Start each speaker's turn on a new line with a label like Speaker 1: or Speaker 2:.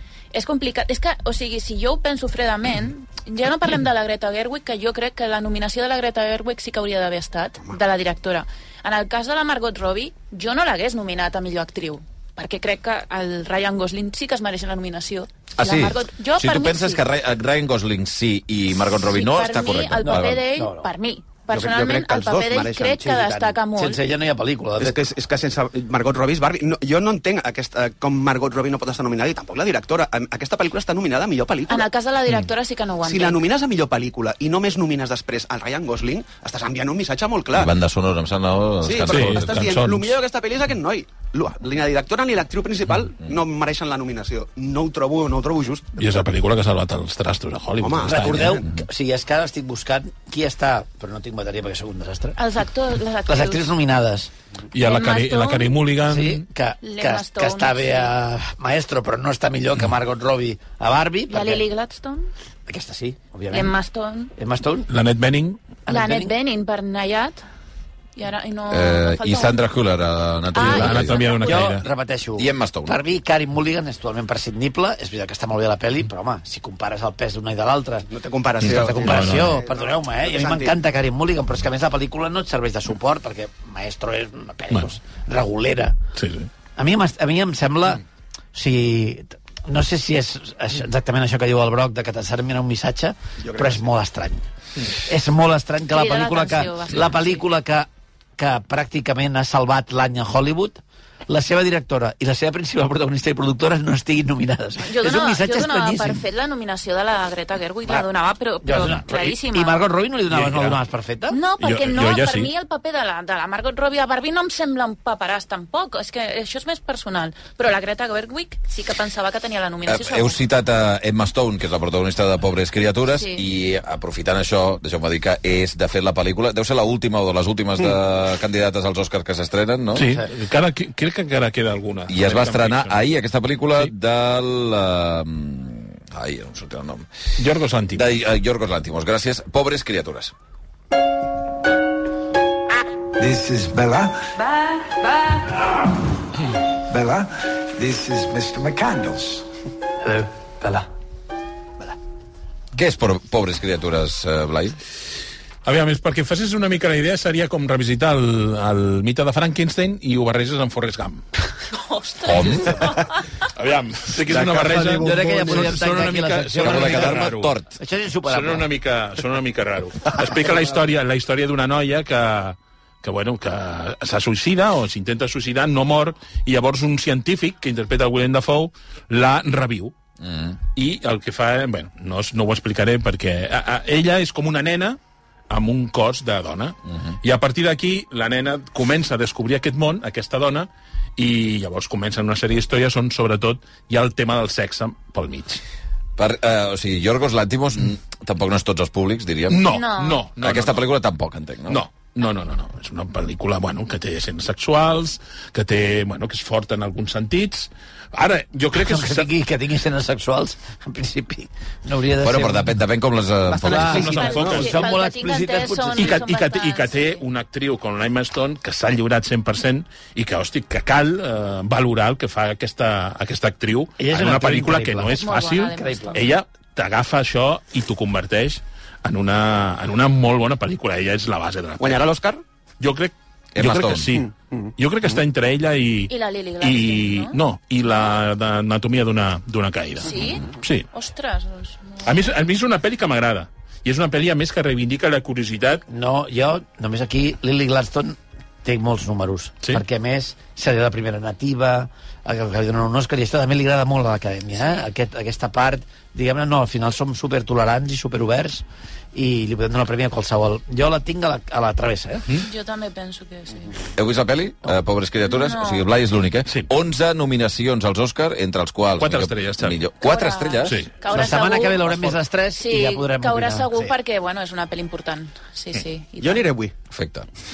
Speaker 1: És complicat. És que, o sigui, si jo ho penso fredament, ja no parlem de la Greta Gerwig, que jo crec que la nominació de la Greta Gerwig sí que hauria d'haver estat, de la directora. En el cas de la Margot Robbie, jo no l'hagués nominat a millor actriu, perquè crec que el Ryan Gosling sí que es mereix la nominació.
Speaker 2: Ah, sí?
Speaker 1: La Margot... jo,
Speaker 2: si
Speaker 1: per
Speaker 2: tu
Speaker 1: mi,
Speaker 2: penses
Speaker 1: sí.
Speaker 2: que Ry- Ryan Gosling sí i Margot Robbie
Speaker 1: sí,
Speaker 2: no,
Speaker 1: per
Speaker 2: està
Speaker 1: mi,
Speaker 2: correcte.
Speaker 1: El paper
Speaker 2: D'acord.
Speaker 1: d'ell,
Speaker 3: No, no.
Speaker 1: per mi.
Speaker 4: crec- jo crec
Speaker 1: Personalment,
Speaker 4: que
Speaker 1: el
Speaker 4: els dos
Speaker 1: paper d'ell
Speaker 4: mereixen
Speaker 1: crec que
Speaker 4: Chili Dani.
Speaker 1: destaca molt.
Speaker 3: Sense ella no hi ha pel·lícula. de
Speaker 4: És
Speaker 3: fet.
Speaker 4: que, és, és que sense Margot Robbie és Barbie. No, jo no entenc aquest, eh, com Margot Robbie no pot estar nominada i tampoc la directora. Em- Aquesta pel·lícula està nominada a millor
Speaker 1: En
Speaker 4: pel·lícula.
Speaker 1: el cas de la directora sí que no ho entenc.
Speaker 4: Mm. Si la nomines a millor pel·lícula i només nomines després al Ryan Gosling, estàs enviant un missatge molt clar.
Speaker 2: La banda sonora, em sembla... no?
Speaker 4: Sí,
Speaker 2: Les
Speaker 4: però
Speaker 2: cançons.
Speaker 4: estàs
Speaker 5: cançons.
Speaker 4: dient, el millor d'aquesta pel·li és aquest noi. Lo- Ni la directora ni l'actriu principal
Speaker 3: Mm,
Speaker 4: no mereixen la nominació. No ho trobo, no ho trobo just.
Speaker 5: I és la pel·lícula que ha salvat els trastos a Hollywood.
Speaker 4: Home,
Speaker 5: Aquest any,
Speaker 3: Recordeu,
Speaker 5: eh?
Speaker 3: que, o sigui, és que ara estic buscant qui està, però no tinc bateria perquè sóc un desastre,
Speaker 1: Els actors, les actrius...
Speaker 3: les actrius nominades.
Speaker 5: Hi ha la
Speaker 1: Emma
Speaker 5: Cari, la
Speaker 1: Stone.
Speaker 5: Cari Mulligan...
Speaker 3: Sí, que, que,
Speaker 1: L'Emma Stone,
Speaker 3: que està bé a Maestro, però no està millor que Margot Robbie a Barbie.
Speaker 1: La
Speaker 3: perquè-
Speaker 1: Lily Gladstone,
Speaker 3: Aquesta sí, òbviament.
Speaker 1: Emma Stone,
Speaker 3: Emma Stone.
Speaker 5: L'Annette Bening,
Speaker 3: Annette
Speaker 1: l'Annette
Speaker 3: Bening.
Speaker 1: Bening per Nayat, i ara i no...
Speaker 2: Eh,
Speaker 1: em falta
Speaker 2: I
Speaker 1: un.
Speaker 2: Sandra Hüller, a Anatomia
Speaker 1: Ah,
Speaker 2: de la
Speaker 1: i
Speaker 2: Grey.
Speaker 5: Anatomia d'una
Speaker 3: Jo
Speaker 5: caire.
Speaker 3: repeteixo.
Speaker 2: I Emma Stone.
Speaker 3: Per mi, Karim Mulligan és totalment prescindible. És veritat que està molt bé la peli, però, home, si compares el pes d'una i de l'altra...
Speaker 4: No té comparació.
Speaker 3: No té comparació,
Speaker 4: No, no, no.
Speaker 3: perdoneu-me, eh? I a mi
Speaker 4: Santi.
Speaker 3: m'encanta Karim Mulligan, però és que, a més, la pel·lícula no et serveix de suport, perquè Maestro és una pel·li
Speaker 5: Bueno.
Speaker 3: doncs, regulera.
Speaker 5: sí, sí.
Speaker 3: A mi, m'est- a mi em sembla... O sigui, t- no sé si és això- exactament això que diu el Broc, de que t'encermin un missatge,
Speaker 4: crec
Speaker 3: però és molt estrany. És molt estrany que la
Speaker 1: Crida
Speaker 3: pel·lícula que,
Speaker 1: l'atenció bastant,
Speaker 3: la pel·lícula que, que pràcticament ha salvat l'any a Hollywood la seva directora i la seva principal protagonista i productora no estiguin nominades.
Speaker 1: Jo
Speaker 3: és un
Speaker 1: donava,
Speaker 3: missatge
Speaker 1: jo donava per
Speaker 3: estranyíssim.
Speaker 1: fet la nominació de la Greta Gerwig, la
Speaker 3: Va.
Speaker 1: donava, però,
Speaker 3: Jo
Speaker 1: però
Speaker 3: donava-
Speaker 1: claríssima.
Speaker 3: I, I Margot Robbie no li donaves,
Speaker 5: I-
Speaker 3: no la
Speaker 5: ja.
Speaker 3: donaves perfecta?
Speaker 1: No, perquè
Speaker 5: Jo-
Speaker 1: no,
Speaker 5: jo ja
Speaker 1: per
Speaker 5: sí.
Speaker 1: mi el paper de la, de la Margot Robbie a Barbie no em sembla un paperàs tampoc, és que això és més personal. Però la Greta Gerwig sí que pensava que tenia la nominació.
Speaker 2: Eh, Heu
Speaker 1: segur.
Speaker 2: citat a Emma Stone, que és la protagonista de Pobres Criatures,
Speaker 1: Sí.
Speaker 2: sí. i aprofitant això, deixeu-me dir que és, de fet, la pel·lícula... Deu ser l'última o de les últimes de candidates als Oscars que s'estrenen, no?
Speaker 5: Sí, encara, que- crec que encara queda alguna.
Speaker 2: I es va estrenar
Speaker 5: Fiction.
Speaker 2: ahir, aquesta pel·lícula
Speaker 5: Sí.
Speaker 2: sí. del... eh, Ai, no em surt el nom.
Speaker 5: Yorgos Lanthimos.
Speaker 2: De eh, Yorgos Lanthimos, gràcies. Pobres Criatures.
Speaker 6: This is Bella. Bye, bye. Bella, this is Mr. McCandles.
Speaker 2: Què és Por- Pobres Criatures, eh, Blai?
Speaker 5: Aviam, és perquè facis una mica la idea, seria com revisitar el, el mite de Frankenstein i ho barreges amb Forrest Gump. Aviam, sé que és una barreja...
Speaker 3: Jo crec que ja
Speaker 5: Són-
Speaker 3: podríem
Speaker 5: són
Speaker 3: tancar aquí
Speaker 5: una
Speaker 3: la
Speaker 5: mica-
Speaker 3: secció.
Speaker 5: són una
Speaker 2: Acabo de
Speaker 5: mica
Speaker 2: quedar-me
Speaker 5: raro.
Speaker 2: tort.
Speaker 3: Això és
Speaker 5: Sona una
Speaker 3: insuperable.
Speaker 5: mica, sona una mica raro. Explica la història, la història d'una noia que que, bueno, que se suïcida o s'intenta suïcidar, no mor, i llavors un científic que interpreta el Willem Dafoe la reviu. Mm. I el que fa... Bueno, no, us- no ho explicaré perquè a, a, ella és com una nena amb un cos de dona. Mm -hmm. I a partir d'aquí la nena comença a descobrir aquest món, aquesta dona, i llavors comencen una sèrie d'històries on, sobretot, hi ha el tema del sexe pel mig.
Speaker 2: Per, eh, o sigui, Yorgos Lanthimos mm, tampoc no és tots els públics, diríem.
Speaker 5: No,
Speaker 1: No.
Speaker 5: no, no. no
Speaker 2: Aquesta
Speaker 5: no.
Speaker 2: pel·lícula tampoc, entenc, no?
Speaker 5: No, no, no, no, no. És una pel·lícula, bueno, que té escenes sexuals, que té, bueno, que és forta en alguns sentits. Ara, jo crec que...
Speaker 3: Que tingui, que tingui escenes sexuals, en principi, no hauria de
Speaker 2: Bueno,
Speaker 3: ser...
Speaker 2: però depèn, depèn com les... eh,
Speaker 3: Bastant
Speaker 2: enfoquis.
Speaker 3: explícites,
Speaker 5: explícit. no,
Speaker 3: no?
Speaker 5: sí,
Speaker 3: Són
Speaker 1: pel
Speaker 3: molt
Speaker 1: que tinc
Speaker 3: explícites,
Speaker 1: entès
Speaker 3: potser.
Speaker 1: són-
Speaker 5: I que, i, que,
Speaker 1: bastant,
Speaker 5: I que té
Speaker 1: sí.
Speaker 5: una actriu com l'Emma Stone que s'ha lliurat 100%, i que, hosti, que cal eh, valorar el que fa aquesta, aquesta actriu
Speaker 3: Ella és
Speaker 5: en
Speaker 3: una
Speaker 5: una
Speaker 3: actriu
Speaker 5: pel·lícula que
Speaker 3: increïble.
Speaker 5: no és
Speaker 1: Molt
Speaker 5: fàcil.
Speaker 1: bona, l'Emma Stone.
Speaker 5: Ella t'agafa això i t'ho converteix en una, en una molt bona pel·lícula. Ella és la base de la
Speaker 4: Guanyarà l'Òscar?
Speaker 5: Jo crec, jo
Speaker 2: Emma
Speaker 5: crec que
Speaker 2: Stone.
Speaker 5: sí. Jo crec que està entre ella i...
Speaker 1: I la Lily
Speaker 5: i,
Speaker 1: Gladstone, no?
Speaker 5: no? i la d'anatomia d'una d'una caïda.
Speaker 1: Sí?
Speaker 5: Sí.
Speaker 1: Ostres, doncs... no.
Speaker 5: A mi, és- a mi és una pel·li que m'agrada. I és una pel·li, a més, que reivindica la curiositat.
Speaker 3: No, jo, només aquí, Lily Gladstone té molts números,
Speaker 5: Sí?
Speaker 3: perquè a més seria la primera nativa, el que li donen un Òscar, i això també li agrada molt a l'acadèmia, eh? Aquest, aquesta part, diguem-ne, no, al final som supertolerants i superoberts, i li podem donar premi a qualsevol. Jo la tinc a la, a la travessa, eh?
Speaker 2: Mm?
Speaker 1: Jo també penso que sí.
Speaker 2: Heu vist la pel·li? No. Uh, Pobres criatures?
Speaker 1: No.
Speaker 2: No. O sigui, Blai és l'únic, eh?
Speaker 5: Sí.
Speaker 2: 11 nominacions als Òscar, entre els quals...
Speaker 5: Quatre estrelles, Xavi.
Speaker 2: 4 estrelles?
Speaker 5: Sí.
Speaker 1: Caurà
Speaker 3: la setmana
Speaker 1: segur.
Speaker 3: que ve l'haurem més a les 3
Speaker 1: Sí,
Speaker 3: i ja podrem
Speaker 1: caurà
Speaker 3: opinar.
Speaker 1: segur
Speaker 3: Sí.
Speaker 1: perquè, bueno, és una pel·li important. Sí, sí. i
Speaker 4: Jo
Speaker 1: tant.
Speaker 4: aniré avui.
Speaker 2: Perfecte.